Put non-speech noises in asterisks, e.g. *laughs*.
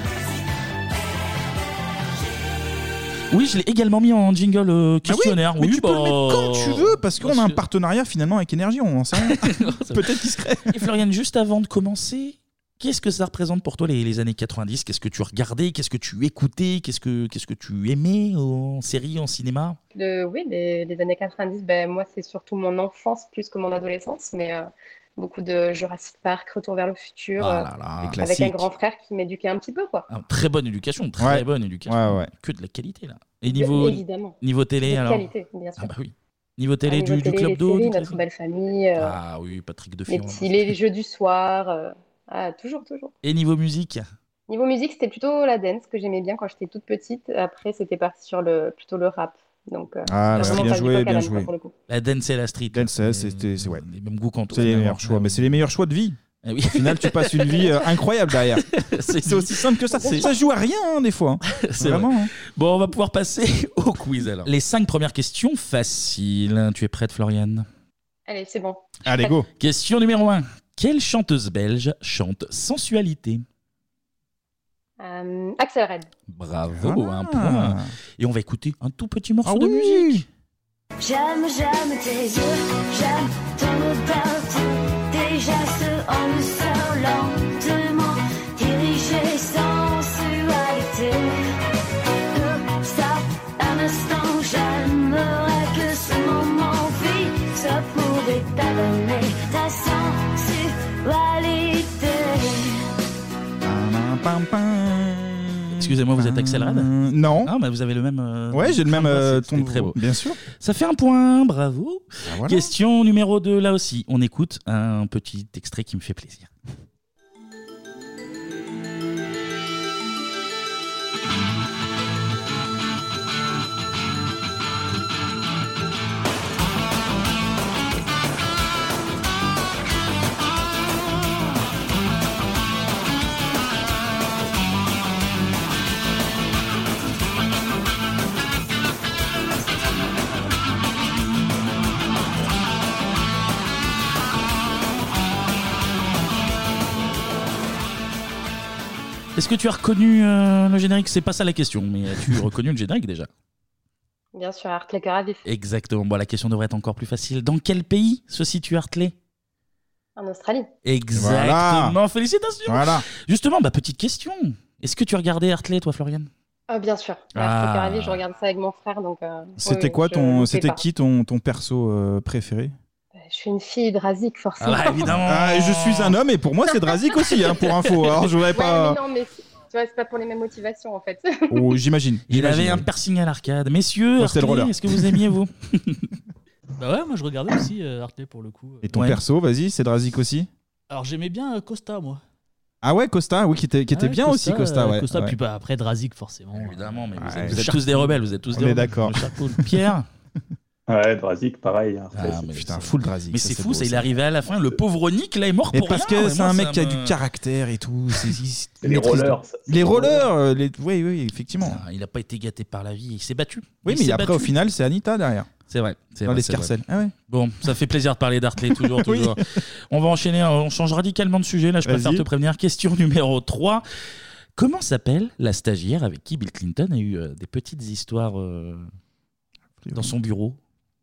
Oui, je l'ai également mis en jingle euh, questionnaire. Ah Mais tu peux le bah, mettre quand tu veux parce qu'on a un partenariat finalement avec Énergie, on en sait *laughs* rien. Peut-être qu'il serait. Et Florian, juste avant de commencer, qu'est-ce que ça représente pour toi les, les années 90 Qu'est-ce que tu regardais Qu'est-ce que tu écoutais Qu'est-ce que qu'est-ce que tu aimais en série, en cinéma Le- oui, les, les années 90, ben, moi, c'est surtout mon enfance plus que mon adolescence, mais euh, beaucoup de Jurassic Park, Retour vers le futur, Ah euh, là là, les avec un classiques. grand frère qui m'éduquait un petit peu, quoi. Ah, Très bonne éducation, très Ouais. bonne éducation. Que de la qualité là. Et niveau Évidemment. niveau télé De alors qualité, bien sûr. Ah bah oui. Niveau Ah, télé niveau du, du télé, les club d'eau. séries, du Notre truc belle famille, euh, Ah oui, Patrick les Defiant. petits, les jeux du soir, euh, ah, toujours, toujours. Et niveau musique Niveau musique, c'était plutôt la dance que j'aimais bien quand j'étais toute petite. Après, c'était parti sur le plutôt le rap. Donc, euh, Ah, vraiment c'est bien pas du joué, coq à bien l'âne, quoi, joué. pour le coup. La dance et la street. Dance, c'est- c'était c'est- ouais. Les mêmes goûts qu'on C'est les meilleurs choix, mais c'est les meilleurs choix de vie. Ah Au final, tu passes une vie euh, incroyable *laughs* derrière. C'est aussi simple que ça. C'est- Ça joue à rien hein, des fois. hein. *laughs* C'est Vraiment. vrai. hein. Bon, on va pouvoir passer *laughs* au quiz alors. Les cinq premières questions faciles. Tu es prête, Floriane Allez, c'est bon. Allez, go. Question numéro 1. Quelle chanteuse belge chante sensualité Euh, Axel Red. Bravo, Ah. un point. Et on va écouter un tout petit Ah morceau de musique. J'aime, j'aime tes yeux, j'aime ton odeur, tes gestes en nous sort lentement, dirigés sensualité. Comme ça, un instant, j'aimerais que ce moment vive, pourrait t'amener ta sensualité. Pam, pam, pam. Excusez-moi, vous êtes Axel Red Non. Ah, mais vous avez le même. euh, Ouais, j'ai le même Ah, bah, euh, c'était ton très beau. Bien sûr. Ah, Ça fait un point, bravo. voilà. Question numéro 2, là aussi. On écoute un petit extrait qui me fait plaisir. J'aime, Est-ce que tu as reconnu euh, le générique C'est pas ça la question, mais as-tu *laughs* reconnu le générique déjà Bien sûr, Art Laker à vif. Exactement. Bon, la question devrait être encore plus facile. Dans quel pays se situe Hartley En Australie. Exactement. Voilà. Félicitations. Justement, bah, petite question. Est-ce que tu regardais Hartley, toi, Florian Ah, bien sûr. Ah. Art Laker à vif, je regarde ça avec mon frère. donc. euh, C'était oui, quoi je- ton, je c'était sais qui ton, ton perso euh, préféré pas. Je suis une fille drasique, forcément. *laughs* *laughs* Ah, et je suis un homme et pour moi c'est Drazik aussi, hein, pour info. Alors je voudrais Ouais, pas. mais non, mais c'est- tu vois, c'est pas pour les mêmes motivations, en *laughs* fait. Oh, j'imagine. Il j'imagine, avait un oui. piercing à l'arcade. Messieurs, Moi, Oh, c'était le Hartley, roller. est-ce que vous aimiez, vous *laughs* Bah ouais, moi je regardais aussi euh, Arte pour le coup. Et ton Ouais. perso, vas-y, c'est Drazik aussi Alors j'aimais bien euh, Costa, moi. Ah ouais, Costa, oui, qui était, qui Ah était ouais, bien aussi, Costa, euh, ouais. Costa, ouais. puis bah, après Drazik, forcément. Évidemment, mais vous êtes- vous êtes tous des rebelles, vous êtes tous On des est rebelles. d'accord. *laughs* Pierre Ouais, Drazik, pareil. hein. Ah, Putain, full Drazik. Mais ça, c'est fou, beau, ça, ça. il est arrivé à la fin. Le pauvre Nick, là, est mort Et pour parce rien. que Ouais, c'est moi, un mec ça qui a me- du caractère et tout. c'est- c'est- il Les maîtrise rollers, tout. ça, c'est Les les rollers, euh, les... oui, oui, effectivement. Ah, Il a pas été gâté par la vie, il s'est battu. Oui, Il mais s'est après, battu. au final, c'est Anita derrière. C'est vrai. c'est Dans vrai, l'escarcelle. c'est Ah vrai. ouais. Bon, ça fait plaisir de parler d'Artley, toujours, *laughs* Oui. toujours. On va enchaîner, euh, on change radicalement de sujet, là, je préfère Vas-y. te prévenir. Question numéro 3. Comment s'appelle la stagiaire avec qui Bill Clinton a eu euh, des petites histoires euh, dans son bureau